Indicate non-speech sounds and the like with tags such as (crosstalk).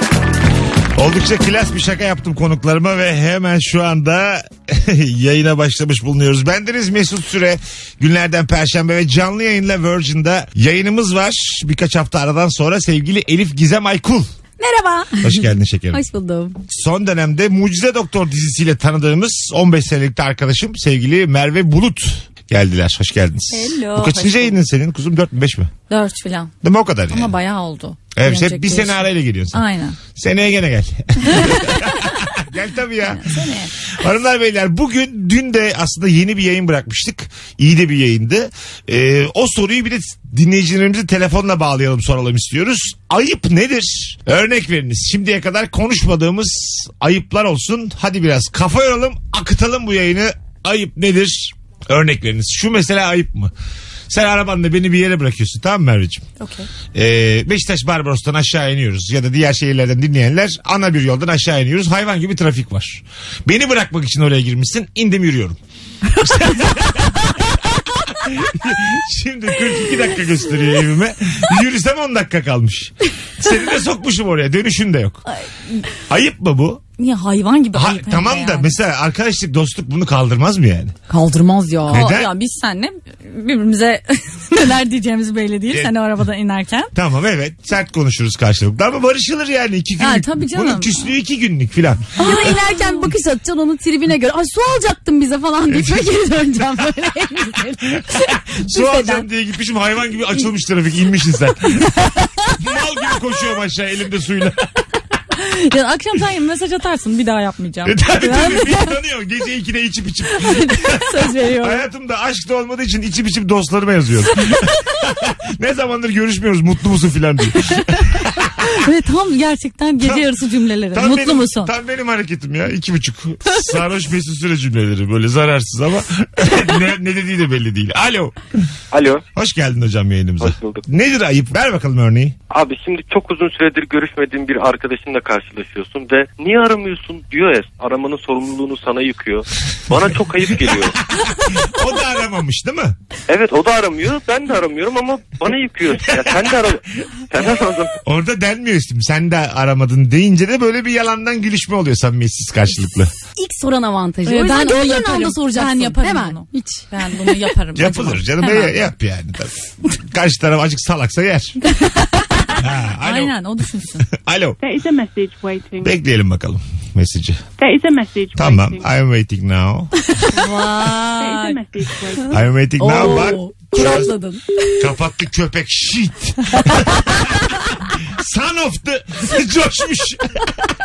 Oldukça klas bir şaka yaptım konuklarıma ve hemen şu anda (laughs) yayına başlamış bulunuyoruz. Bendeniz Mesut Süre. Günlerden Perşembe ve canlı yayınla Virgin'da yayınımız var. Birkaç hafta aradan sonra sevgili Elif Gizem Aykul. Merhaba. Hoş geldin şekerim. Hoş buldum. Son dönemde Mucize Doktor dizisiyle tanıdığımız 15 senelik de arkadaşım sevgili Merve Bulut geldiler. Hoş geldiniz. Hello, Bu hoş kaçıncı bulduk. yayının senin? Kuzum 4 mü 5 mi? Dört filan. Değil mi o kadar yani? Ama bayağı oldu. Evet, hep Gelecek bir sene diyorsun. arayla geliyorsun sen. Aynen. Seneye (laughs) gene gel. gel tabii ya. Hanımlar beyler bugün dün de aslında yeni bir yayın bırakmıştık. İyi de bir yayındı. Ee, o soruyu bir de dinleyicilerimizi telefonla bağlayalım soralım istiyoruz. Ayıp nedir? Örnek veriniz. Şimdiye kadar konuşmadığımız ayıplar olsun. Hadi biraz kafa yoralım akıtalım bu yayını. Ayıp nedir? Örnek veriniz. Şu mesela ayıp mı? Sen arabanla beni bir yere bırakıyorsun tamam mı Merveciğim? Okey. Ee, Beşiktaş Barbaros'tan aşağı iniyoruz ya da diğer şehirlerden dinleyenler ana bir yoldan aşağı iniyoruz. Hayvan gibi trafik var. Beni bırakmak için oraya girmişsin. İndim yürüyorum. (laughs) Şimdi 42 dakika gösteriyor evime. Yürüsem 10 dakika kalmış. Seni de sokmuşum oraya. Dönüşün de yok. Ayıp mı bu? Niye hayvan gibi Ha, ayıp hem de tamam da yani. mesela arkadaşlık dostluk bunu kaldırmaz mı yani? Kaldırmaz ya. Neden? Ya biz senle birbirimize (laughs) neler diyeceğimiz belli değil. Evet. Sen o arabadan inerken. Tamam evet sert konuşuruz karşılıklı ama barışılır yani iki günlük. Ha, tabii canım. Bunun küslüğü iki günlük filan. Ya da inerken bakış atacaksın onu tribine göre. Ay su alacaktın bize falan deyip ben geri döneceğim (laughs) böyle. (laughs) Su alacağım diye gitmişim hayvan gibi açılmış trafik inmişsin sen. (laughs) Mal gibi koşuyorum aşağı elimde suyla. (laughs) Yani akşam sen mesaj atarsın bir daha yapmayacağım. E tabii tabii bir tanıyor. Gece 2'de içip içip. Söz veriyorum. Hayatımda aşk da olmadığı için içip içip (laughs) dostlarıma yazıyorum. ne zamandır görüşmüyoruz mutlu musun (laughs) filan diye. Ve tam gerçekten gece Tam- yarısı cümleleri. Tam Mutlu benim, musun? Tam benim hareketim ya. iki buçuk. Sarhoş mesut süre cümleleri böyle zararsız ama (laughs) ne, ne dediği de belli değil. Alo. Alo. Hoş geldin hocam yayınımıza. Hoş bulduk. Nedir ayıp? Ver bakalım örneği. Abi şimdi çok uzun süredir görüşmediğin bir arkadaşınla karşılaşıyorsun ve niye aramıyorsun diyor ya. Aramanın sorumluluğunu sana yıkıyor. Bana çok ayıp (laughs) geliyor. O da aramamış değil mi? Evet o da aramıyor ben de aramıyorum ama bana yıkıyor. Ya sen de ara. Sen aramadın. Orada denmiyor isim. Sen de aramadın deyince de böyle bir yalandan gülüşme oluyor samimiyetsiz karşılıklı. İlk soran avantajı. o Ee, yüzden ben ben onu o yaparım. anda soracaksın. Ben yaparım Hemen. onu. Hiç. Ben bunu yaparım. Yapılır Acaba. canım. Hemen. E, Yap yani. Tabii. Karşı taraf acık salaksa yer. ha, (laughs) alo. Aynen (laughs) o düşünsün. Alo. There is a message waiting. Bekleyelim bakalım mesajı. There is a message Tamam. waiting. I'm waiting now. There is Vay. a message waiting. I'm waiting now. Bak. (laughs) Kuratladın. Kapattı köpek. Shit. Son of the... (laughs) Coşmuş.